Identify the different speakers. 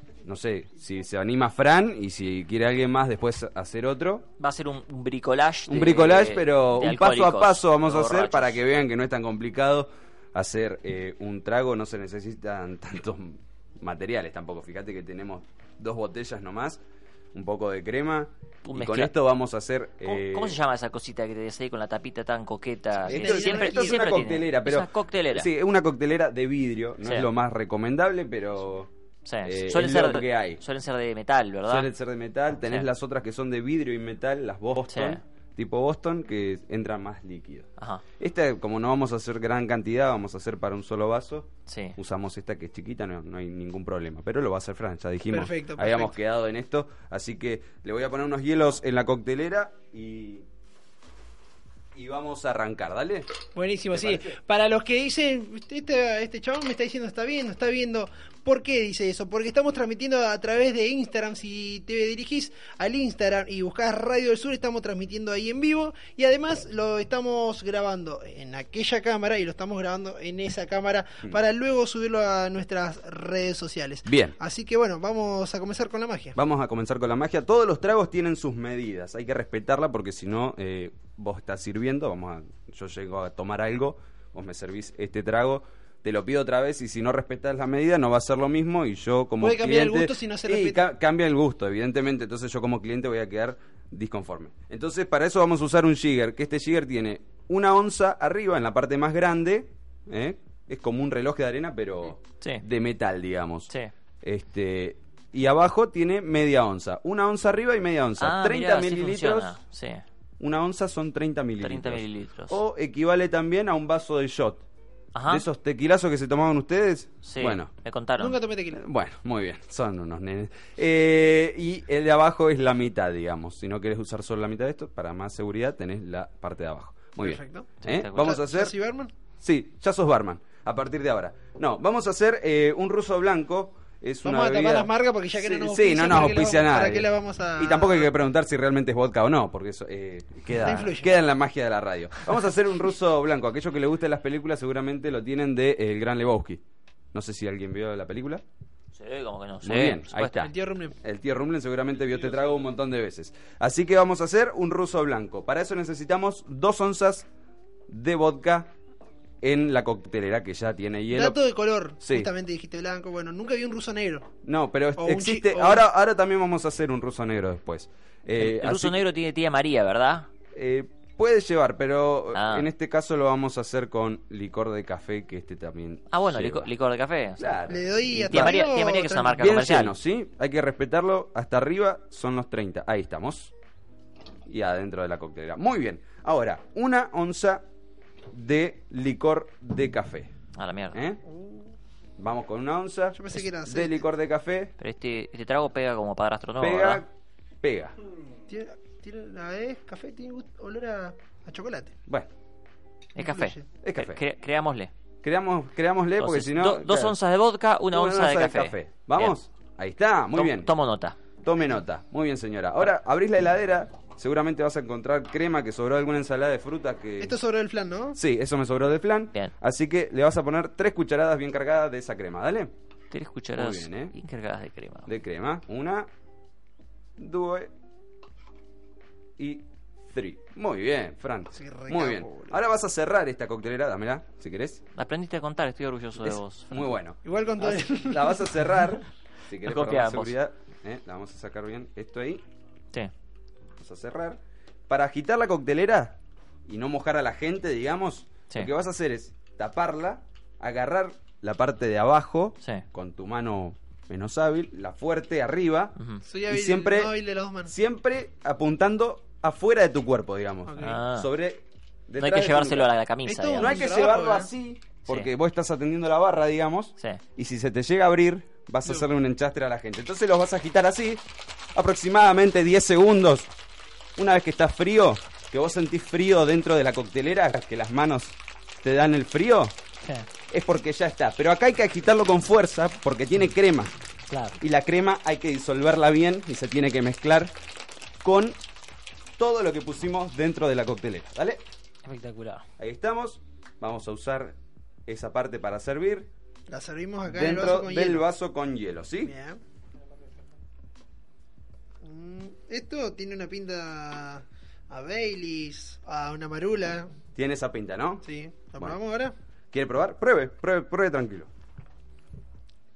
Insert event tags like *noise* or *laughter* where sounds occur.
Speaker 1: No sé, si se anima Fran y si quiere alguien más después hacer otro.
Speaker 2: Va a ser un, un bricolage.
Speaker 1: Un
Speaker 2: de-
Speaker 1: bricolage, pero
Speaker 2: de
Speaker 1: un paso a
Speaker 2: alcohólicos,
Speaker 1: paso vamos a
Speaker 2: de
Speaker 1: hacer para que
Speaker 2: borrachos.
Speaker 1: vean que no es tan complicado hacer eh, un trago, no se *laughs* necesitan tantos materiales tampoco. Fíjate que tenemos dos botellas nomás, un poco de crema.
Speaker 2: Un
Speaker 1: y con
Speaker 2: mezcla-
Speaker 1: esto vamos a hacer.
Speaker 2: ¿Cómo,
Speaker 1: eh, este
Speaker 2: cómo se llama esa cosita que te decís con la tapita tan coqueta?
Speaker 3: Sí,
Speaker 2: Que
Speaker 3: esto-
Speaker 2: siempre,
Speaker 3: esto es
Speaker 2: siempre
Speaker 1: una
Speaker 2: tiene.
Speaker 1: coctelera, pero.
Speaker 2: Es una coctelera.
Speaker 1: Sí, es una coctelera de vidrio. No
Speaker 2: Sí.
Speaker 1: es lo más recomendable, pero.
Speaker 2: O sea,
Speaker 1: eh,
Speaker 2: suelen,
Speaker 1: es
Speaker 2: ser,
Speaker 1: lo que hay.
Speaker 2: suelen ser de metal, ¿verdad?
Speaker 1: Suelen ser de metal. Tenés
Speaker 2: Sí.
Speaker 1: las otras que son de vidrio y metal, las Boston,
Speaker 2: Sí.
Speaker 1: tipo Boston, que entran más líquido.
Speaker 2: Ajá,
Speaker 1: Esta, como no vamos a hacer gran cantidad, vamos a hacer para un solo vaso.
Speaker 2: sí.
Speaker 1: Usamos esta que es chiquita, no, no hay ningún problema. Pero lo va a hacer Fran, ya dijimos.
Speaker 3: Perfecto, perfecto.
Speaker 1: Habíamos quedado en esto. Así que le voy a poner unos hielos en la coctelera y. Y vamos a arrancar, ¿dale?
Speaker 3: Buenísimo,
Speaker 1: ¿Te
Speaker 3: sí.
Speaker 1: parece?
Speaker 3: Para los que dicen, este, este chabón me está diciendo está viendo, está viendo. ¿Por qué dice eso? Porque estamos transmitiendo a través de Instagram. Si te dirigís al Instagram y buscas Radio del Sur, estamos transmitiendo ahí en vivo. Y además lo estamos grabando en aquella cámara y lo estamos grabando en esa cámara
Speaker 1: Mm.
Speaker 3: para luego subirlo a nuestras redes sociales.
Speaker 1: Bien.
Speaker 3: Así que bueno, vamos a comenzar con la magia.
Speaker 1: Vamos a comenzar con la magia. Todos los tragos tienen sus medidas. Hay que respetarla porque si no, eh, vos estás sirviendo. Vamos a, yo llego a tomar algo, vos me servís este trago. Te lo pido otra vez y si no respetas la medida no va a ser lo mismo y yo como
Speaker 3: Puede cambiar el
Speaker 1: cliente-
Speaker 3: gusto si no se
Speaker 1: Y
Speaker 3: respeta.
Speaker 1: ca- cambia el gusto, evidentemente. Entonces yo como cliente voy a quedar disconforme. Entonces para eso vamos a usar un jigger, que este jigger tiene una onza arriba en la parte más grande. ¿eh? Es como un reloj de arena pero
Speaker 2: Sí.
Speaker 1: de metal, digamos.
Speaker 2: Sí.
Speaker 1: Este, y abajo tiene media onza. Una onza arriba y media onza.
Speaker 2: Ah,
Speaker 1: 30
Speaker 2: mirá, así
Speaker 1: mililitros.
Speaker 2: funciona. Sí,
Speaker 1: Una onza son 30 mililitros.
Speaker 2: 30 mililitros.
Speaker 1: O equivale también a un vaso de shot.
Speaker 2: Ajá.
Speaker 1: De esos tequilazos que se tomaban ustedes.
Speaker 2: Sí,
Speaker 1: Bueno.
Speaker 2: me contaron.
Speaker 3: Nunca tomé tequila.
Speaker 1: Bueno, muy bien, son unos nenes. Eh, y el de abajo es la mitad, digamos. Si no querés usar solo la mitad de esto, para más seguridad tenés la parte de abajo. Muy
Speaker 3: Perfecto.
Speaker 1: bien. ¿Eh?
Speaker 2: Sí,
Speaker 1: Vamos
Speaker 3: ¿Sos-
Speaker 1: a hacer
Speaker 3: sos Iberman?
Speaker 1: Sí, ya sos barman. A partir de ahora. No, vamos a hacer eh, un ruso blanco. Es
Speaker 3: Vamos
Speaker 1: una
Speaker 3: a tapar
Speaker 1: bebida-
Speaker 3: las marcas porque ya que
Speaker 1: sí,
Speaker 3: no nos
Speaker 1: sí,
Speaker 3: auspician,
Speaker 1: no nos
Speaker 3: ¿para qué la
Speaker 1: auspicia
Speaker 3: vamos-
Speaker 1: nadie.
Speaker 3: para qué la vamos a-
Speaker 1: Y tampoco hay que preguntar si realmente es vodka o no, porque eso eh,
Speaker 3: No
Speaker 1: queda,
Speaker 3: influye.
Speaker 1: queda en la magia de la radio. Vamos a hacer un ruso *laughs* blanco. Aquello que le gusten las películas seguramente lo tienen de eh, El Gran Lebowski. No sé si alguien vio la película.
Speaker 2: Sí, como que no. Sí,
Speaker 1: Muy bien,
Speaker 2: por
Speaker 1: ahí
Speaker 2: supuesto.
Speaker 1: está.
Speaker 3: El tío Rumble.
Speaker 1: El tío Rumlen seguramente vio este trago un montón de veces. Así que vamos a hacer un ruso blanco. Para eso necesitamos dos onzas de vodka en la coctelera que ya tiene hielo.
Speaker 3: Dato de color,
Speaker 1: Sí.
Speaker 3: justamente dijiste blanco. Bueno, nunca vi un ruso negro.
Speaker 1: No, pero
Speaker 3: o un
Speaker 1: existe.
Speaker 3: chi- o un-
Speaker 1: ahora, ahora también vamos a hacer un ruso negro después. Eh,
Speaker 2: El ruso
Speaker 1: así-
Speaker 2: negro tiene tía María, ¿verdad?
Speaker 1: eh, puede llevar, pero eh,
Speaker 2: Ah.
Speaker 1: en este caso lo vamos a hacer con licor de café, que este también.
Speaker 2: Ah, bueno,
Speaker 1: lleva.
Speaker 2: licor, licor de café. o sea,
Speaker 1: Claro.
Speaker 3: Le doy a
Speaker 2: Tía María,
Speaker 3: Tadeo
Speaker 2: tía María que es una
Speaker 3: tranqui.
Speaker 2: marca
Speaker 1: Bien
Speaker 2: comercial.
Speaker 1: lleno, ¿sí? Hay que respetarlo. Hasta arriba son los 30. Ahí estamos. Y adentro de la coctelera. Muy bien. Ahora, una onza de licor de café.
Speaker 2: A la mierda.
Speaker 1: ¿eh? Vamos con una onza
Speaker 3: Yo pensé que era
Speaker 1: de
Speaker 3: aceite.
Speaker 1: licor de café.
Speaker 2: Pero este, este trago pega como padrastro nuevo,
Speaker 1: Pega,
Speaker 2: ¿verdad?
Speaker 1: pega.
Speaker 3: Tiene, tiene- la vez café, tiene gusto- olor a, a chocolate.
Speaker 1: Bueno,
Speaker 2: Es café.
Speaker 3: Influye.
Speaker 1: Es café.
Speaker 2: Cre- creámosle.
Speaker 1: creamos, creámosle porque
Speaker 2: Entonces,
Speaker 1: si no.
Speaker 2: do- dos
Speaker 1: claro,
Speaker 2: onzas de vodka, una, onza, de, café.
Speaker 1: Vamos. Ahí está, muy bien.
Speaker 2: Tomo nota.
Speaker 1: Tome nota. Muy bien, señora. Ahora
Speaker 2: Ah.
Speaker 1: abrís la heladera. Seguramente vas a encontrar crema que sobró de alguna ensalada de frutas que.
Speaker 3: Esto es sobre el flan, ¿no?
Speaker 1: Sí, eso me sobró del flan.
Speaker 2: Bien.
Speaker 1: Así que le vas a poner tres cucharadas bien cargadas de esa crema, ¿dale?
Speaker 2: Tres cucharadas
Speaker 1: Muy bien, ¿eh?
Speaker 2: bien cargadas de crema.
Speaker 1: De crema. Una, dos y tres. Muy bien, Fran.
Speaker 3: Sí, recapo,
Speaker 1: Muy bien.
Speaker 3: boludo.
Speaker 1: Ahora vas a cerrar esta coctelera, dámela, si querés.
Speaker 2: Aprendiste a contar, estoy orgulloso de
Speaker 1: Es
Speaker 2: vos.
Speaker 1: muy bueno.
Speaker 3: Igual con todo
Speaker 1: Ah,
Speaker 3: el... *laughs*
Speaker 1: *laughs* La vas a cerrar, si querés,
Speaker 2: Nos
Speaker 1: por más
Speaker 2: confiamos.
Speaker 1: seguridad. ¿eh? La vamos a sacar bien esto ahí.
Speaker 2: Sí.
Speaker 1: Vamos a cerrar. Para agitar la coctelera y no mojar a la gente, digamos,
Speaker 2: Sí.
Speaker 1: lo que vas a hacer es taparla, agarrar la parte de abajo
Speaker 2: Sí.
Speaker 1: con tu mano menos hábil, la fuerte arriba,
Speaker 2: Ujú.
Speaker 3: Soy
Speaker 1: Y
Speaker 3: hábil,
Speaker 1: siempre-
Speaker 3: no hábil de las dos manos.
Speaker 1: siempre apuntando afuera de tu cuerpo, digamos.
Speaker 3: Ok.
Speaker 2: Ah.
Speaker 1: Sobre
Speaker 2: No hay que llevárselo a la camisa.
Speaker 3: Esto no
Speaker 2: digamos.
Speaker 1: No hay que
Speaker 3: Trabajo,
Speaker 1: llevarlo
Speaker 3: ¿eh?
Speaker 1: así porque vos estás atendiendo la barra, digamos.
Speaker 2: Sí.
Speaker 1: Y si se te llega a abrir, vas a
Speaker 3: No.
Speaker 1: hacerle un enchastre a la gente. Entonces los vas a agitar así, aproximadamente 10 segundos. Una vez que está frío, que vos sentís frío dentro de la coctelera, que las manos te dan el frío, es porque ya está. Pero acá hay que agitarlo con fuerza porque tiene crema.
Speaker 2: Claro.
Speaker 1: Y la crema hay que disolverla bien y se tiene que mezclar con todo lo que pusimos dentro de la coctelera. ¿Vale?
Speaker 2: Espectacular.
Speaker 1: Ahí estamos. Vamos a usar esa parte para servir
Speaker 3: La servimos acá en el vaso
Speaker 1: dentro
Speaker 3: con
Speaker 1: del
Speaker 3: hielo.
Speaker 1: vaso con hielo, ¿sí?
Speaker 3: Bien. Mm, Esto tiene una pinta a Baileys, a una marula.
Speaker 1: Tiene esa pinta, ¿no?
Speaker 3: Sí. ¿Lo
Speaker 1: Bueno.
Speaker 3: probamos ahora?
Speaker 1: ¿Quiere probar? Pruebe, pruebe, pruebe tranquilo.